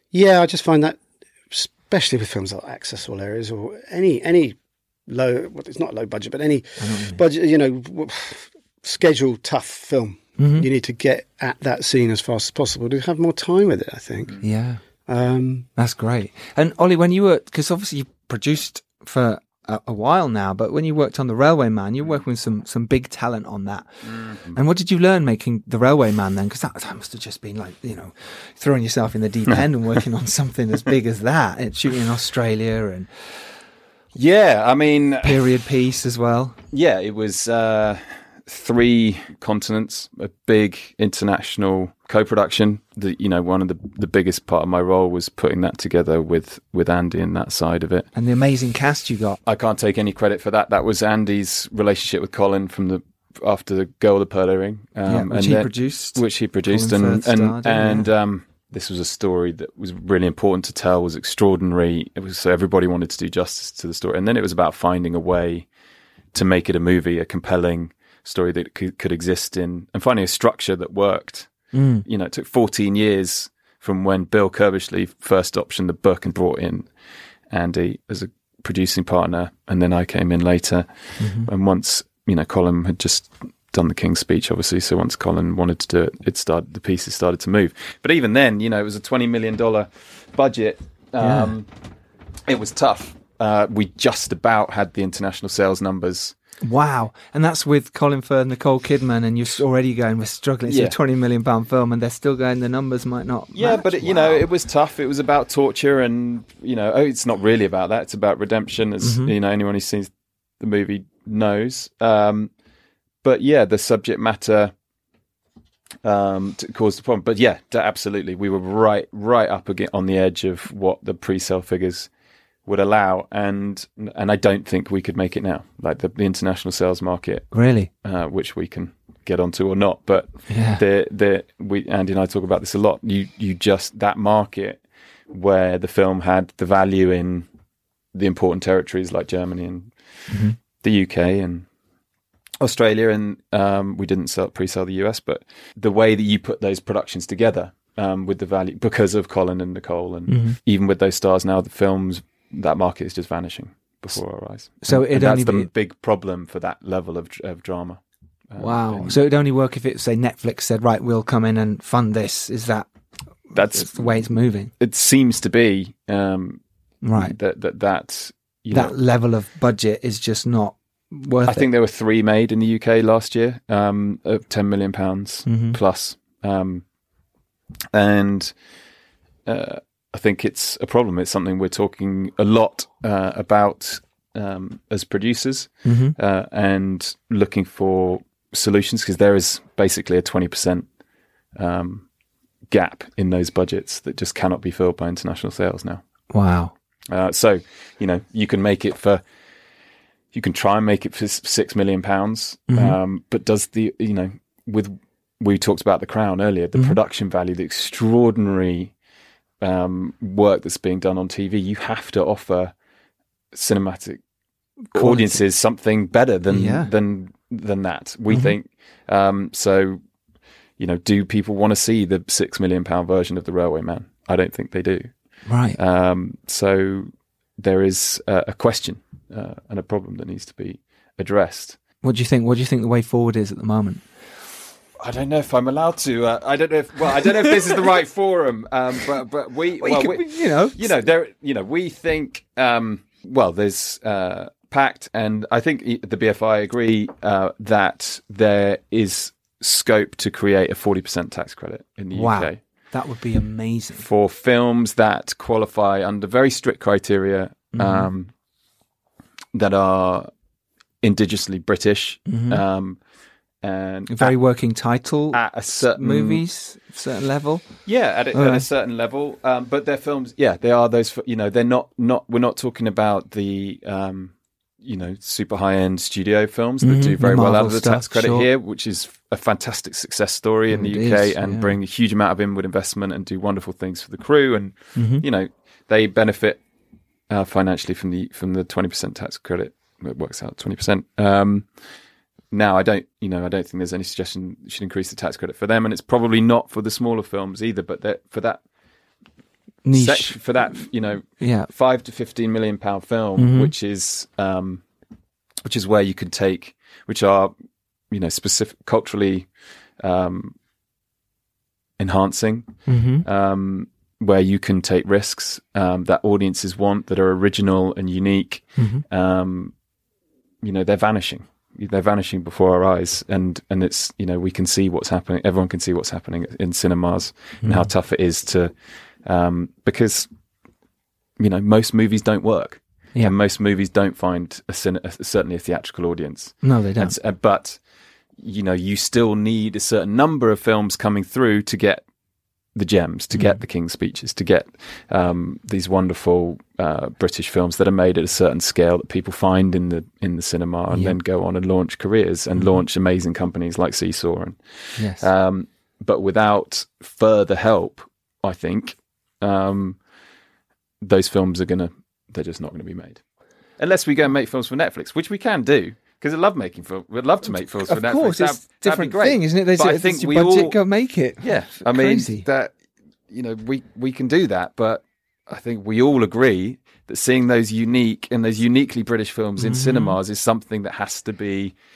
yeah, I just find that, especially with films like Access All Areas or any any low, well, it's not low budget, but any I know what you mean. budget, you know, scheduled tough film. Mhm. You need to get at that scene as fast as possible to have more time with it. I think. Yeah. Um, That's great. And Ollie, when you were, because obviously you produced for a, a while now, but when you worked on the Railway Man, you were working with some some big talent on that. And what did you learn making the Railway Man then? Because that, that must have just been like you know throwing yourself in the deep end and working on something as big as that, and shooting in Australia and yeah, I mean, period piece as well. yeah, it was uh, three continents, a big international co-production. The you know one of the the biggest part of my role was putting that together with with Andy and that side of it. And the amazing cast you got. I can't take any credit for that. That was Andy's relationship with Colin from the after the Girl of the Pearl Ring, um, yeah, which and he then- produced. which he produced, Colin and and and yeah. um, this was a story that was really important to tell. Was extraordinary. It was so everybody wanted to do justice to the story, and then it was about finding a way to make it a movie, a compelling story that could, could exist in, and finding a structure that worked. Mm. You know, it took 14 years from when Bill Curbishley first optioned the book and brought in Andy as a producing partner, and then I came in later. Mm-hmm. And once you know, Colin had just done the King's Speech, obviously. So once Colin wanted to do it, it started. The pieces started to move. But even then, you know, it was a twenty million dollar budget. Um, It was tough. Uh, we just about had the international sales numbers. Wow. And that's with Colin Firth, Nicole Kidman, and you're already going, we're struggling. It's Yeah. a 20 million pound film, and they're still going, the numbers might not. Yeah, match. but it, you know, it was tough. It was about torture, and you know, oh, it's not really about that. It's about redemption, as Mhm. you know, anyone who's seen the movie knows. Um, but yeah, the subject matter um, caused the problem. But yeah, absolutely, we were right, right up again on the edge of what the pre-sale figures would allow, and and I don't think we could make it now. Like the, the international sales market, Really? uh, which we can get onto or not, but Yeah. the the we Andy and I talk about this a lot. You you just that market where the film had the value in the important territories like Germany and Mhm. the UK and Australia, and um, we didn't sell, pre-sell the US, but the way that you put those productions together um, with the value because of Colin and Nicole, and Mhm. even with those stars now, the films that market is just vanishing before our eyes. So And it'd that's only the be- big problem for that level of of drama. Um, Wow. and So it'd only work if it, say, Netflix said, right, we'll come in and fund this. Is that that's that's the way it's moving? it seems to be um, Right. that that that you that know, level of budget is just not worth I it. think there were three made in the UK last year, um, of ten million pounds Mhm. plus, um, and uh, I think it's a problem. It's something we're talking a lot uh, about um, as producers Mhm. uh, and looking for solutions because there is basically a twenty percent um, gap in those budgets that just cannot be filled by international sales now. Wow. Uh, so, you know, you can make it for you can try and make it for six million pounds, Mm-hmm. um, but does the you know with we talked about the Crown earlier, Mm-hmm. the production value, the extraordinary um, work that's being done on TV, you have to offer cinematic Quality. audiences something better than Yeah. Mm-hmm. than than that. We think um, so. You know, do people want to see the six million pound version of the Railway Man? I don't think they do. Right. Um, so there is a, a question uh, and a problem that needs to be addressed. what do you think? What do you think the way forward is at the moment? I don't know if I'm allowed to. Uh, I don't know if well, I don't know if this is the right forum. Um, but but we Well, well, you, we, could, you know, you know there you know we think um, well there's uh, pact and I think the BFI agree uh, that there is scope to create a 40% tax credit in the wow, UK. that would be amazing. for films that qualify under very strict criteria Mm-hmm. um, that are indigenously British um, and A very working title. at, at a certain movies, certain level. yeah, at a, at Okay. a certain level. Um, but they're films. Yeah, they are those. You know, they're not not. We're not talking about the. Um, you know, super high end studio films that Mhm, do very well out of the tax credit sure. here, which is a fantastic success story in It the UK is, and yeah. bring a huge amount of inward investment and do wonderful things for the crew. And Mm-hmm. you know, they benefit uh, financially from the from the twenty percent tax credit. It works out twenty percent. Um, now, I don't, you know, I don't think there's any suggestion you should increase the tax credit for them, and it's probably not for the smaller films either. But that for that Niche. sec- for that, you know, yeah. five to fifteen million pound film, Mhm. which is um, which is where you can take, which are you know specific culturally um, enhancing, Mm-hmm. um, where you can take risks um, that audiences want that are original and unique. Mm-hmm. Um, you know, they're vanishing. They're vanishing before our eyes, and and it's you know we can see what's happening. Everyone can see what's happening in cinemas and how tough it is to um, because you know most movies don't work. Yeah. And most movies don't find a, cine- a certainly a theatrical audience. No, they don't. And uh, but you know, you still need a certain number of films coming through to get the gems, to Mm. get the King's speeches, to get um, these wonderful uh, British films that are made at a certain scale that people find in the in the cinema, and Yeah. then go on and launch careers and launch amazing companies like Seesaw. And yes. um, but without further help, I think um, those films are gonna they're just not going to be made unless we go and make films for Netflix, which we can do because I love making films. We'd love to make films for of Netflix. course, That'd- it's a that'd different great. thing, isn't it? There's But I think we budget, all- go make it. Yeah, I mean Crazy. that you know we we can do that, but I think we all agree that seeing those unique and those uniquely British films in mm-hmm. cinemas is something that has to be